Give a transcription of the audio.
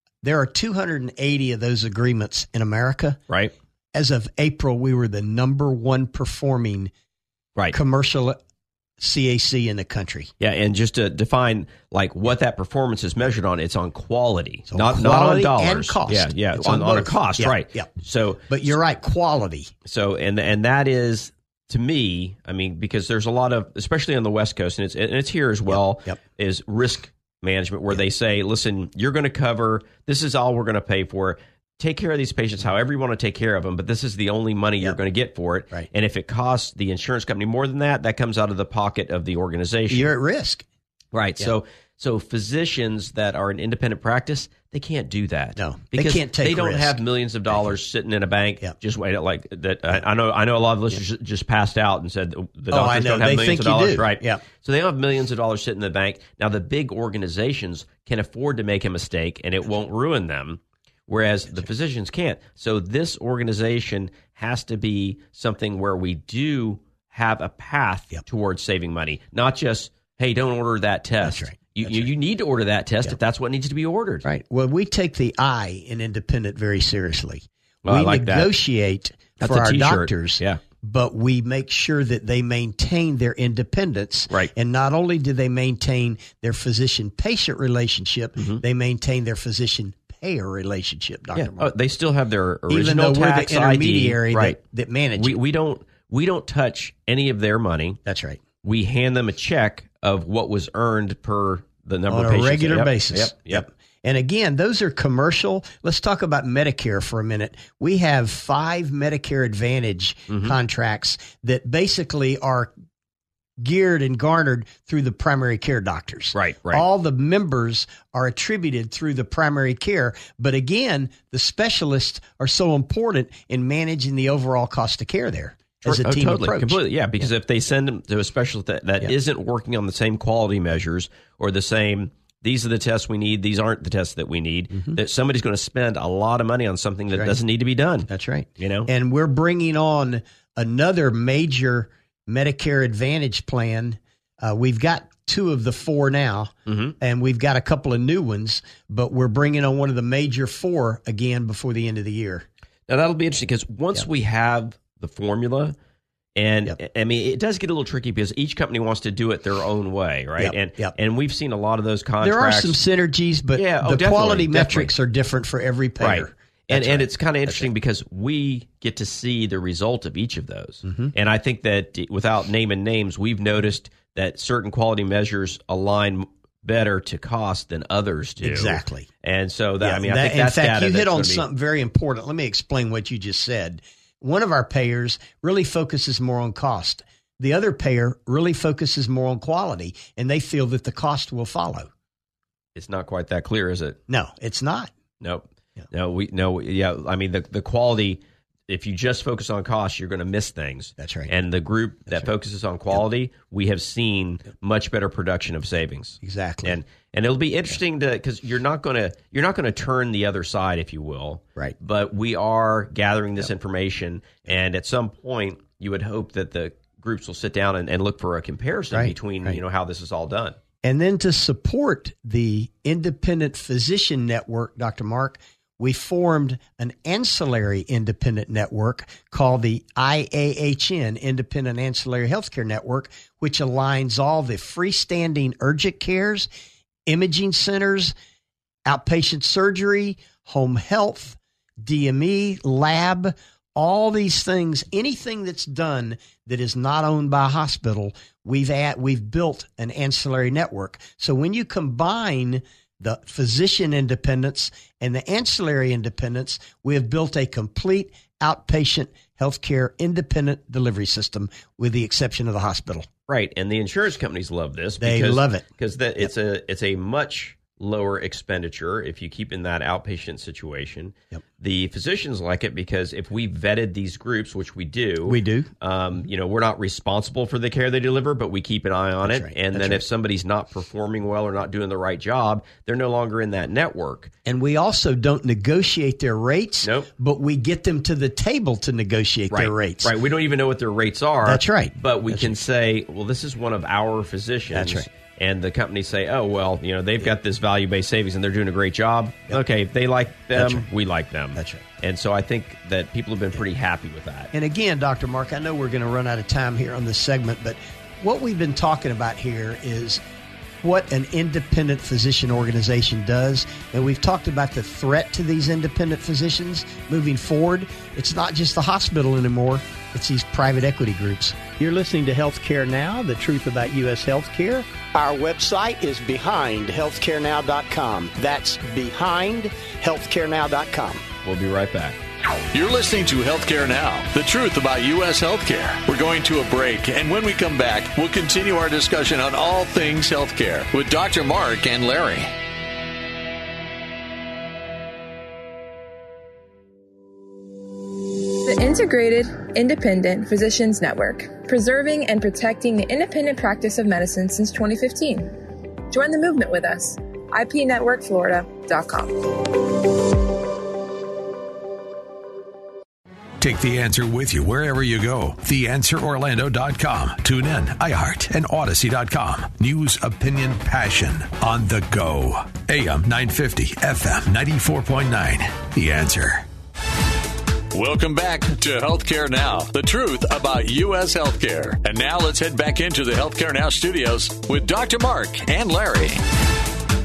there are 280 of those agreements in America. right. as of April, we were the number one performing Right. commercial CAC in the country. Yeah, and just to define like what that performance is measured on, it's on quality, on not quality not on dollars. and cost. Yeah, yeah, It's on, on on a both. cost, Yeah, right? yeah. So But you're right, quality. so and and that is to me, I mean, because there's a lot of especially on the West Coast, and it's and it's here as well. yep. Is risk management where they say, listen, you're going to cover. This is all we're going to pay for. Take care of these patients however you want to take care of them, but this is the only money you're Yep. going to get for it. Right. And if it costs the insurance company more than that, that comes out of the pocket of the organization. You're at risk. Right. So so physicians that are an independent practice, they can't do that. No, they because can't take They don't risk. have millions of dollars sitting in a bank. Yeah. Just wait. Like that. I, I know. I know a lot of listeners ju- just passed out and said the doctors Oh, I know. don't have They millions think of you dollars. do. Right. Yeah. So they don't have millions of dollars sitting in the bank. Now the big organizations can afford to make a mistake, and it won't ruin them. Whereas the physicians can't. So this organization has to be something where we do have a path towards saving money, not just hey, don't order that test. That's right. You, you, you need to order that test if that's what needs to be ordered. Right. Well, we take the I in independent very seriously. Well, we I like that. negotiate That's for a our t-shirt. doctors. Yeah. But we make sure that they maintain their independence. Right. And not only do they maintain their physician patient relationship, they maintain their physician payer relationship, Dr. Mm-hmm. Yeah. Mark. Oh, they still have their original Even though we're tax the intermediary ID. that, Right. that manage We, it. we don't we don't touch any of their money. That's right. We hand them a check of what was earned per the number on of a patients. regular Yep, basis. Yep. Yep. And again, those are commercial. Let's talk about Medicare for a minute. We have five Medicare Advantage Mm-hmm. contracts that basically are geared and garnered through the primary care doctors. Right, right. All the members are attributed through the primary care, but again, the specialists are so important in managing the overall cost of care there as a Oh, team totally, approach. completely, yeah. Because if they send them to a specialist that, that not working on the same quality measures or the same, these are the tests we need. These aren't the tests that we need. Mm-hmm. That somebody's going to spend a lot of money on something that doesn't need to be done. That's right. You know? and we're bringing on another major Medicare Advantage plan. Uh, we've got two of the four now, Mm-hmm. and we've got a couple of new ones, but we're bringing on one of the major four again before the end of the year. Now that'll be interesting because once we have the formula, and Yep. I mean it does get a little tricky because each company wants to do it their own way, right? Yep, And yep. and we've seen a lot of those There are contracts. some synergies, but Yeah, oh, the definitely, quality definitely. metrics are different for every right. payer. and and it's kind of interesting because we get to see the result of each of those. Mm-hmm. And I think that without naming names, we've noticed that certain quality measures align better to cost than others do. Exactly. And so that I Yeah, mean I that- think that's in fact, data you hit that's on gonna be- something very important. Let me explain what you just said. One of our payers really focuses more on cost. The other payer really focuses more on quality, and they feel that the cost will follow. It's not quite that clear, is it? No, it's not. Nope. No, we no yeah. I mean the the quality. If you just focus on cost, you're going to miss things. That's right. And the group that focuses on quality, we have seen much better production of savings. Exactly. And and it'll be interesting to because you're not going to you're not going to turn the other side, if you will. Right. But we are gathering this information, and at some point, you would hope that the groups will sit down and, and look for a comparison Right, between right. you know how this is all done. And then to support the independent physician network, Dr. Mark, we formed an ancillary independent network called the IAHN, Independent Ancillary Healthcare Network, which aligns all the freestanding urgent cares, imaging centers, outpatient surgery, home health, DME, E, lab, all these things, anything that's done that is not owned by a hospital, we've at, we've built an ancillary network. So when you combine the physician independence and the ancillary independence, we have built a complete outpatient healthcare independent delivery system with the exception of the hospital. Right, and the insurance companies love this. They love it. because that it's a it's a much lower expenditure if you keep in that outpatient situation. Yep. The physicians like it because if we vetted these groups, which we do, We do. Um, you know, we're not responsible for the care they deliver, but we keep an eye on That's it. right. And That's then right. if somebody's not performing well or not doing the right job, they're no longer in that network. And we also don't negotiate their rates, Nope. but we get them to the table to negotiate their rates. Right. We don't even know what their rates are. That's right. But we can say, well, this is one of our physicians. That's right. And the companies say, oh, well, you know, they've got this value based savings and they're doing a great job. Okay. If they like them, That's right. we like them. That's right. And so I think that people have been pretty happy with that. And again, Dr. Mark, I know we're going to run out of time here on this segment, but what we've been talking about here is what an independent physician organization does. And we've talked about the threat to these independent physicians moving forward. It's not just the hospital anymore, it's these private equity groups. You're listening to Healthcare Now, the truth about U.S. healthcare. Our website is behindhealthcarenow.com. That's behindhealthcarenow.com. We'll be right back. You're listening to Healthcare Now, the truth about U.S. healthcare. We're going to a break, and when we come back, we'll continue our discussion on all things healthcare with Dr. Mark and Larry. The Integrated Independent Physicians Network, preserving and protecting the independent practice of medicine since 2015. Join the movement with us. IPNetworkFlorida.com. Take the answer with you wherever you go. TheAnswerOrlando.com. Tune in, iHeart, and Odyssey.com. News, opinion, passion on the go. AM 950, FM 94.9. The answer. Welcome back to Healthcare Now, the truth about U.S. healthcare. And now let's head back into the Healthcare Now studios with Dr. Mark and Larry.